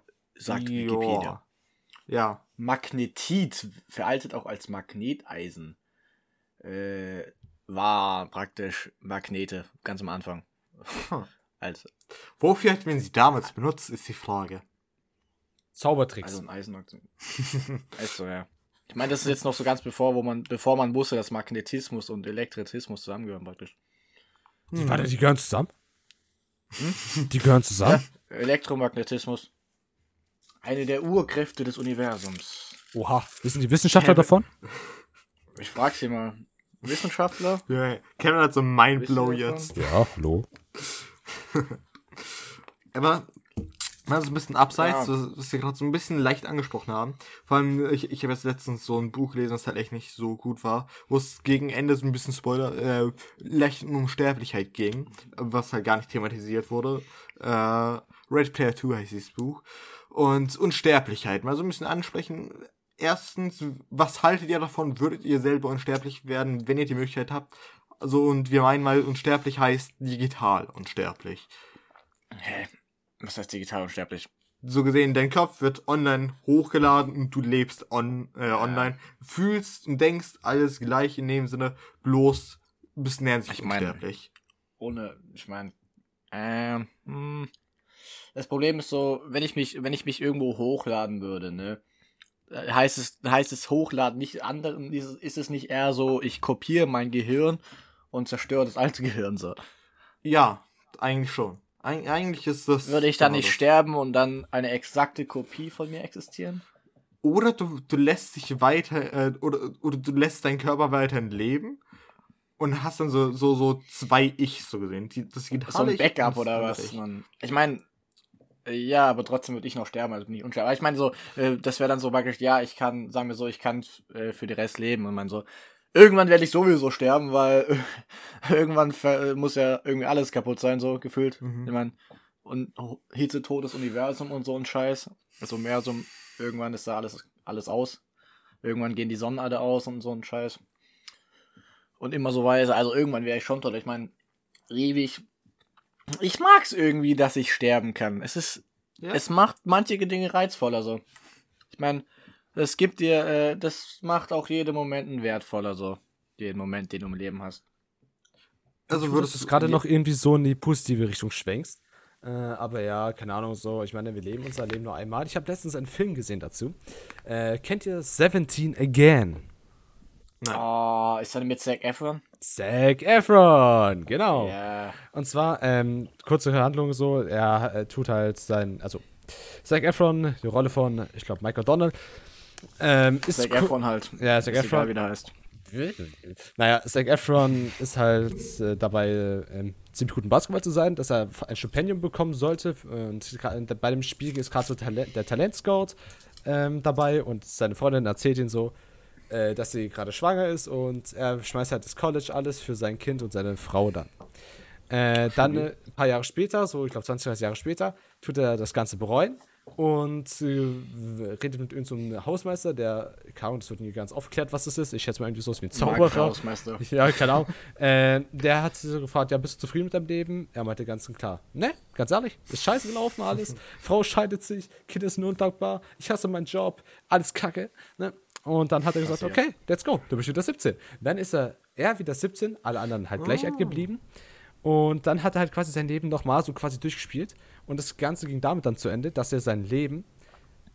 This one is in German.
sagt Ja. Wikipedia. Ja. Magnetit, veraltet auch als Magneteisen, äh, war praktisch Magnete, ganz am Anfang. Hm. als, Wofür hat man sie damals benutzt, ist die Frage. Zaubertricks. also ein Eisenmagnet. also, ja. Ich meine, das ist jetzt noch so ganz bevor, wo man, bevor man wusste, dass Magnetismus und Elektrizismus zusammengehören praktisch. Die, warte, die gehören zusammen? Die gehören zusammen? Elektromagnetismus. Eine der Urkräfte des Universums. Oha, wissen die Wissenschaftler davon? Ich frag sie mal. Wissenschaftler? Ja, Kevin hat so ein Mindblow jetzt. Ja, hallo. Aber mal so ein bisschen abseits, Ja. was was wir gerade so ein bisschen leicht angesprochen haben. Vor allem, ich, ich habe jetzt letztens so ein Buch gelesen, das halt echt nicht so gut war, wo es gegen Ende so ein bisschen Spoiler, äh, leicht um Sterblichkeit ging, was halt gar nicht thematisiert wurde. Äh, Red Player 2 heißt dieses Buch. Und Unsterblichkeit, mal so ein bisschen ansprechen. Erstens, was haltet ihr davon? Würdet ihr selber unsterblich werden, wenn ihr die Möglichkeit habt? Also, und wir meinen mal, unsterblich heißt digital unsterblich. Hä? Was heißt digital unsterblich? so gesehen, dein Kopf wird online hochgeladen und du lebst on, äh, online, fühlst und denkst alles gleich in dem Sinne, bloß bist näher sich Ich meine- unsterblich. Ohne, ich meine, ähm, hm. das Problem ist so, wenn ich mich, wenn ich mich irgendwo hochladen würde, ne, äh, heißt es, heißt es hochladen nicht anderen, ist, es- ist es nicht eher so, ich kopiere mein Gehirn und zerstöre das alte Gehirn so. Ja, eigentlich schon. Eig eigentlich ist das. Würde ich dann nicht das. sterben und dann eine exakte Kopie von mir existieren? Oder du, du lässt dich weiter, äh, oder, oder du lässt deinen Körper weiterhin leben und hast dann so, so, so zwei Ich so gesehen. Die, das So digitale ein Backup oder was? Ich. Man, ich meine, ja, aber trotzdem würde ich noch sterben, also bin ich unsterblich. Aber ich meine so, äh, das wäre dann so praktisch, ja, ich kann, sagen wir so, ich kann äh, für die Rest leben und man so, irgendwann werde ich sowieso sterben, weil irgendwann muss ja irgendwie alles kaputt sein, so gefühlt. Mhm. Ich meine, und oh, Hitze, totes Universum und so ein Scheiß. Das Universum, irgendwann ist da alles, alles aus. Irgendwann gehen die Sonnen alle aus und so ein Scheiß. Und immer so weiter. Also irgendwann wäre ich schon tot. Ich meine, ewig. Ich mag's irgendwie, dass ich sterben kann. Es ist, Ja. es macht manche Dinge reizvoller so. Ich meine, das gibt dir, äh, das macht auch jeden Momenten wertvoller so. Den Moment, den du im Leben hast. Also würdest du es gerade noch irgendwie so in die positive Richtung schwenkst. Äh, aber ja, keine Ahnung, so, ich meine, wir leben unser Leben nur einmal. Ich habe letztens einen Film gesehen dazu. Äh, kennt ihr 17 Again? Nein. Oh, ist das mit Zac Efron? Zac Efron, genau. Ja. Und zwar, ähm, kurze Handlung so, er äh, tut halt sein, also Zac Efron, die Rolle von, ich glaube, Mike O'Donnell, ähm, ist Zac Efron halt. Ja, Zac Ist egal, Efron. wie der heißt. Naja, Zac Efron ist halt äh, dabei, ähm, ziemlich guten Basketball zu sein, dass er ein Stipendium bekommen sollte. Und bei dem Spiel ist gerade so Talent, der Talentscout ähm, dabei und seine Freundin erzählt ihm so, äh, dass sie gerade schwanger ist und er schmeißt halt das College alles für sein Kind und seine Frau dann. Äh, dann äh, ein paar Jahre später, so ich glaube 20, 30 Jahre später, tut er das Ganze bereuen und äh, redet mit irgendeinem Hausmeister, der, keine Ahnung, das wird nie ganz aufgeklärt, was das ist. Ich schätze mal irgendwie so wie ein Zauberer. Hausmeister. Ja, keine Ahnung. äh, der hat so gefragt, ja, bist du zufrieden mit deinem Leben? Er meinte ganz klar, ne, ganz ehrlich, ist scheiße gelaufen alles. Frau scheidet sich, Kind ist nur undankbar, ich hasse meinen Job, alles kacke. Ne? Und dann hat er gesagt, okay, let's go, du bist wieder 17. Dann ist er, er wieder 17, alle anderen halt gleich alt geblieben. Und dann hat er halt quasi sein Leben nochmal so quasi durchgespielt. Und das Ganze ging damit dann zu Ende, dass er sein Leben